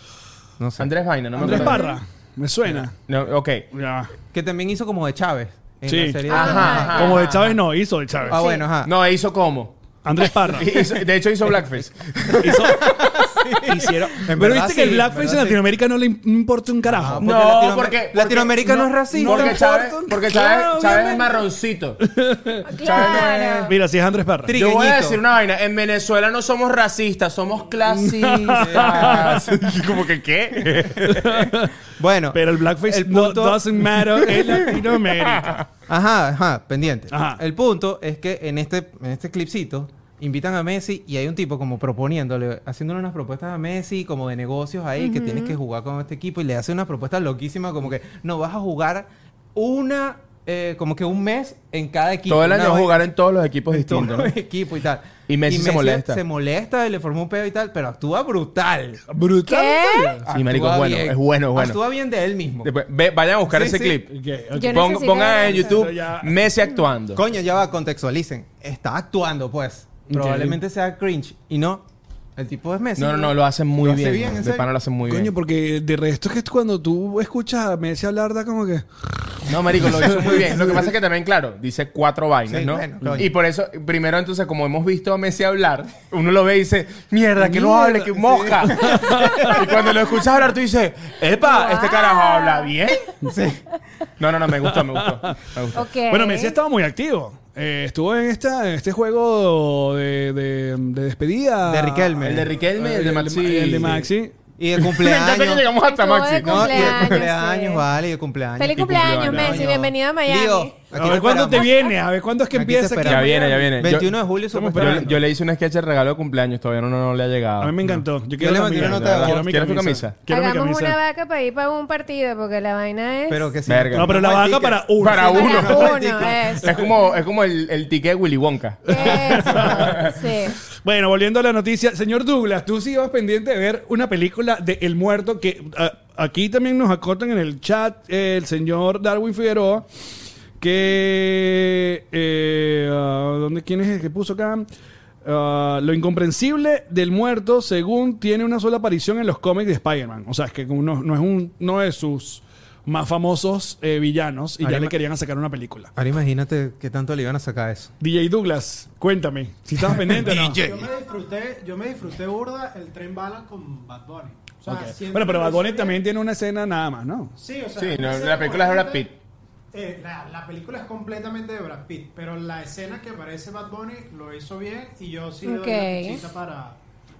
No sé. Andrés Vaina, no me Andrés acuerdo. Parra. Me suena. No, ok. Ya. Que también hizo como de Chávez. En Sí. la serie de- Ajá, ajá. Como de Chávez no, hizo de Chávez. Ah, bueno, ajá. No, hizo como. Andrés Parra. Y hizo- de hecho hizo blackface. Hizo- hicieron- Pero verdad viste sí, que el en blackface en verdad sí. Latinoamérica no le im- importa un carajo. No, Latinoamer- porque- porque- Ah, Latinoamérica no, no, es racista. porque Chávez, importa. porque Chávez, Claro, Chávez es obviamente. marroncito. Claro. Mira, si es Andrés Parra. Tri- Yo voy a Trigueñito. decir una vaina. En Venezuela no somos racistas, somos Ah, clasistas. Como que, ¿qué? Bueno, Pero el blackface El no punto- doesn't matter en Latinoamérica. ajá, ajá, pendiente. Ajá. El punto es que en este, en este clipcito invitan a Messi y hay un tipo como proponiéndole, haciéndole unas propuestas a Messi como de negocios ahí que tienes que jugar con este equipo y le hace unas propuestas loquísimas como que no vas a jugar una eh, como que un mes en cada equipo. Todo el Una año vaina- jugar en todos los equipos distintos. todo ¿no? el equipo y tal. Y Messi se molesta. Se molesta y le formó un pedo y tal, pero actúa brutal. Brutal. ¿Qué? Sí, marico, es Actúa bueno, bien. es bueno, es bueno. Actúa bien de él mismo. Después, ve- vayan a buscar Sí, ese sí. clip. Ok, ok. Yo Pon- necesito pongan en eso. YouTube Ya. Messi actuando. Coño, ya va, contextualicen. Está actuando, pues. Probablemente sea cringe. Y no, el tipo es Messi. No, no, no, lo hacen muy Lo hace bien. bien, en de serio. pana lo hacen muy Coño, bien. porque de resto es que cuando tú escuchas a Messi hablar, da como que. No, marico, lo hizo muy bien. Lo que pasa es que también, claro, dice cuatro vainas, Sí, ¿no? bueno, coño. y por eso, primero, entonces, como hemos visto a Messi hablar, uno lo ve y dice, mierda, que no hable, que mosca. y cuando lo escuchas hablar, tú dices, epa, este carajo Ah. habla bien. No, no, no, me gustó, me gustó. Me gustó. Ok. Bueno, Messi estaba muy activo. Eh, estuvo en, esta, en este juego de, de- de despedida. De Riquelme. El de Riquelme, el de Maxi. Eh, El de Maxi. Y de Me encanta que cumpleaños. llegamos hasta Estuvo de Maxi. no, y de Cumpleaños, cumpleaños, sí. vale, y de cumpleaños. Feliz Y cumpleaños, cumpleaños. Messi. Bienvenido a Miami. Lío, A aquí ver te cuándo te esperamos. viene, a ver cuándo es que Aquí te empieza. esperamos. Ya viene, ya viene. 21 Yo- de julio, Estamos Yo, supuestamente. yo le hice un sketch de regalo de cumpleaños, todavía no, no, no le ha llegado. A mí me encantó. Yo quiero le la mandé mía. una nota de voz. Quiero mi ¿Quieres tu camisa. camisa? Quiero mi Hagamos una camisa. vaca para ir para un partido, porque la vaina es. Pero que sí. Verga. No, pero la vaca para uno. Para Para uno. uno, eh. eso. Es como, es como el, el ticket de Willy Wonka. Eso, sí. Bueno, volviendo a la noticia. Señor Douglas, tú sí ibas pendiente de ver una película de El Muerto que ah, aquí también nos acotan en el chat eh, el señor Darwin Figueroa. Que. eh, ah, ¿dónde, ¿Quién es el que puso acá? Ah, lo incomprensible del muerto, según tiene una sola aparición en los cómics de Spider-Man. O sea, es que como no, no es un, uno de sus más famosos eh, villanos y ya Ahora le ima- querían sacar una película. Ahora imagínate qué tanto le iban a sacar eso. DJ Douglas, cuéntame, si estabas pendiente o no. Yo me disfruté, yo me disfruté burda el tren bala con Bad Bunny. O sea, siento Bueno, pero Bad que la Bunny historia- también tiene una escena nada más, ¿no? Sí, o sea, Sí, una no, escena la película es de Brad completa- Pitt. eh, la, la película es completamente de Brad Pitt, pero la escena que aparece Bad Bunny lo hizo bien y yo sí le doy Ok. la fichita para,